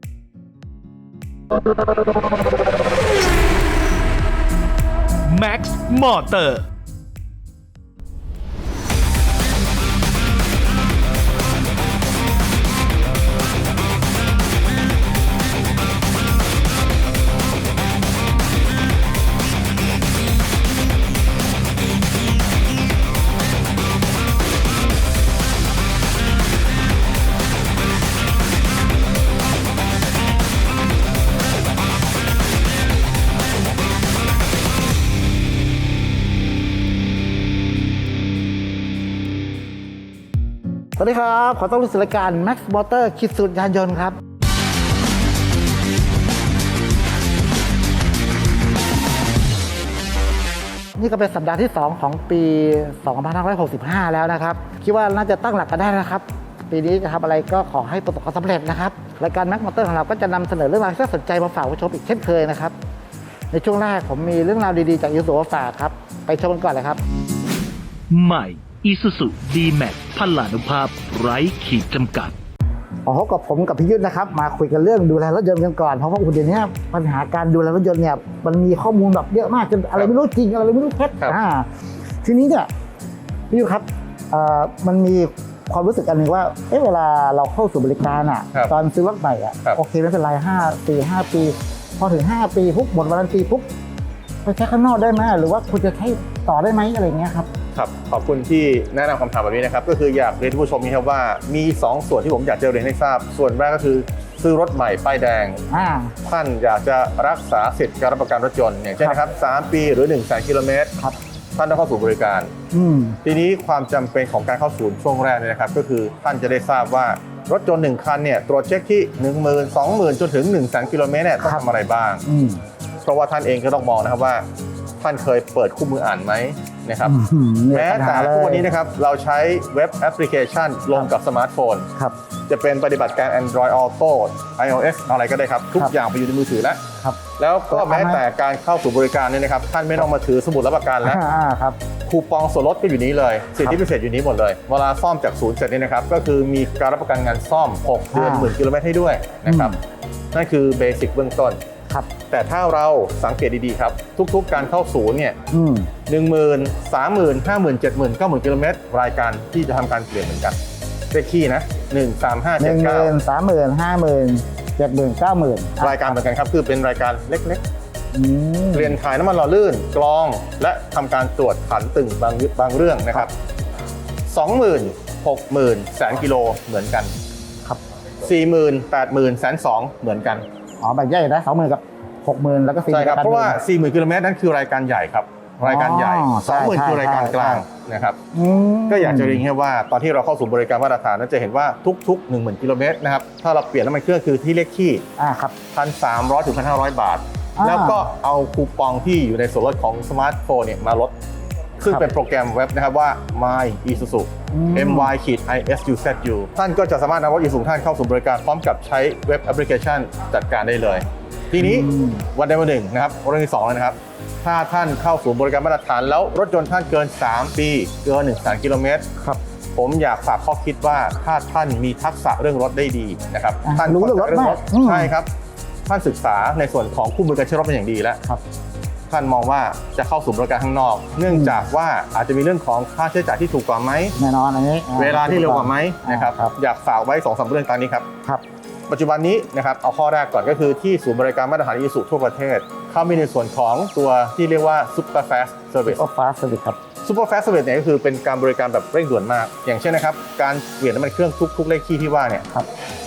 Max Motor สวัสดีครับ ขอต้อนรับสู่รายการ Max Motor คิดสูตรยานยนต์ครับ นี่ก็เป็นสัปดาห์ที่ 2 ของปี 2565 แล้วนะครับ คิดว่าน่าจะตั้งหลักกันได้นะครับ ปีนี้จะทำอะไรก็ขอให้ประสบความสำเร็จนะครับ รายการ Max Motor ของเราก็จะนำเสนอเรื่องราวที่น่าสนใจมาฝากผู้ชมอีกเช่นเคยนะครับ ในช่วงแรกผมมีเรื่องราวดีๆ จากยูโซมาฝากครับ ไปชมกันก่อนเลยครับใหม่ Isuzu D-Max พลานุภาพไร้ขีดจำกัดขอพบกับผมกับพี่ยุทธนะครับ มาคุยกันเรื่องดูแลรถยนต์กันก่อนเพราะว่าเดี๋ยวนี้ปัญหาการดูแลรถยนต์เนี่ยมันมีข้อมูลแบบเยอะมากจนอะไรไม่รู้จริงอะไรไม่รู้เท็จครับอ่าทีนี้เนี่ยพี่ยุทธครับเอ่อมันมีความรู้สึกอันหนึ่งว่าเอ๊ะเวลาเราเข้าสู่บริการอะครับตอนซื้อรถใหม่อะครับโอเคไม่เป็นไรห้าปีห้าปี พอถึงห้าปีปุ๊บหมดวารันตีปุ๊บไปใช้ข้างนอกได้ไหมหรือว่าคุณจะใช้ต่อได้ไหมอะไรอย่างเงี้ยครับ ครับขอบคุณที่แนะนำคำถามแบบนี้นะครับก็คืออยากเรียนท่านผู้ชมนี้ครับว่ามี 2 ส่วนที่ผมอยากจะเรียนให้ทราบ ส่วนแรกก็คือซื้อรถใหม่ป้ายแดง อ่า ท่านอยากจะรักษาสิทธิ์การรับประกันรถยนต์อย่างเช่นนะครับ 3 ปีหรือ1นึ่งแสนกิโลเมตรครับ ท่านต้องเข้าสู่บริการ อืม ทีนี้ความจำเป็นของการเข้าศูนย์ช่วงแรกเนี่ยนะครับ ก็คือท่านจะได้ทราบว่ารถยนต์หนึ่งคันเนี่ยตรวจเช็คที่ 1 0 0 0 0 2 0,000 จนถึง 1 0 0 0 0 0กิโลเมตรเนี่ยต้องครับทำอะไรบ้าง อืม เพราะว่าท่านเองก็ต้องมองนะครับว่า ท่านเคยเปิดคู่มืออ่านไหม นะครับอืเนี่ยแม้ปัญแต่หาเลยทุกวันนี้นะครับเราใช้เว็บแอปพลิเคชันลงกับสมาร์ทโฟน ครับ จะเป็นปฏิบัติการ Android Auto iOS อะไรก็ได้ครับ ทุกครับอย่างไปอยู่ในมือถือแล้วครับ แล้วก็แล้วแม้แต่การเข้าสู่บริการเนี่ยนะครับท่านไม่ต้องมาถือสมุดรับประกันแล้วอ่าครับคูปองส่วนลดก็อยู่นี้เลยสิทธิพิเศษอยู่นี้หมดเลยเวลาซ่อมจากศูนย์เสร็จเนี่ยนะครับก็คือมีการรับประกันงานซ่อม 6 เดือนอ่าหมื่นกิโลเมตรให้ด้วยนะครับนั่นคือเบสิกเบื้องต้น ครับ แต่ถ้าเราสังเกตดีๆครับ ทุกๆ การเข้าศูนย์เนี่ยอืมหนึ่งหมื่นสามหมื่นห้าหมื่นเจ็ดหมื่นเก้าหมื่นกิโลเมตรรายการที่จะทำการเปลี่ยนเหมือนกันเลขขี้นะหนึ่งสามห้าหเจ็ดนึ่งหเก้ามื่นสามหมื่นห้าหมื่นเจ็ดหมื่นเก้าหมื่นรายการเหมือนกันครับ คือเป็นรายการเล็กอืมๆเปลี่ยนถ่ายน้ำมันหล่อลื่นกรอง และทำการตรวจขันตึงบางบางเรื่องนะครับสองหมื่นหกหมื่นแสนกิโลเหมือนกันครับสี่หมื่นแปดหมื่นแสนสองเหมือนกัน อ๋อแบบใหญ่นะสองหมื่นกับหกหมื่นแล้วก็สี่ใช่ครับปดเพราะว่าหมื่นสี่หมื่นกิโลเมตรนั้นคือรายการใหญ่ครับรายการใหญ่อ๋อสองหมื่นใช่คือรายการใช่กลางใช่ นะครับอืมก็อยากจะเรียนแค่ว่าตอนที่เราเข้าสู่บริการมาตรฐานนั้นจะเห็นว่าทุก ๆ 1 0,000กิโลเมตรนะครับถ้าเราเปลี่ยนน้ำมันเครื่องคือที่เลขที่ อ่าครับ 1,300ถึง1,500 บาท อ่า แล้วก็เอาคูปองที่อยู่ในส่วนลดของสมาร์ทโฟนเนี่ยมาลด ซึ่งครับเป็นโปรแกรมเว็บนะครับว่า My Isuzu อืม my isuzu ท่านก็จะสามารถนำรถอีซูท่านเข้าสู่บริการพร้อมกับใช้เว็บแอปพลิเคชันจัดการได้เลย ทีนี้อืมวันใดวันหนึ่งนะครับเรื่องที่สองเลยนะครับ ถ้าท่านเข้าสู่บริการมาตรฐาน แล้วรถยนต์ท่านเกิน 3 ปี เกิน1แสนกิโลเมตรครับผมอยากฝากข้อคิดว่าถ้าท่านมีทักษะเรื่องรถได้ดีนะครับอะท่านรู้เรื่องรถข้ใจมากอืมใช่ครับ ท่านศึกษาในส่วนของคู่มือการใช้รถเป็นอย่างดีแล้วครับ ท่านมองว่าจะเข้าสู่บริการข้างนอก เนื่องจากว่าอาจจะมีเรื่องของค่าใช้จ่ายที่ถูกกว่าไหมแน่นอนอันนี้อ่เวลาที่เร็วกว่าไหมนะครับครับอยากฝากไว้สองสามเรื่องตามนี้ครับครับ ปัจจุบันนี้นะครับเอาข้อแรกก่อนก็คือที่ศูนย์บริการมาตรฐานอีสุทั่วประเทศ เขามีในส่วนของตัวที่เรียกว่า Super Fast Service โอ้ฟ้าสวิตครับ Super Fast Service เนี่ยก็คือเป็นการบริการแบบเร่งด่วนมาก อย่างเช่นนะครับ การเปลี่ยนน้ำมันเครื่องทุกๆเลขที่ที่ว่าเนี่ยครับ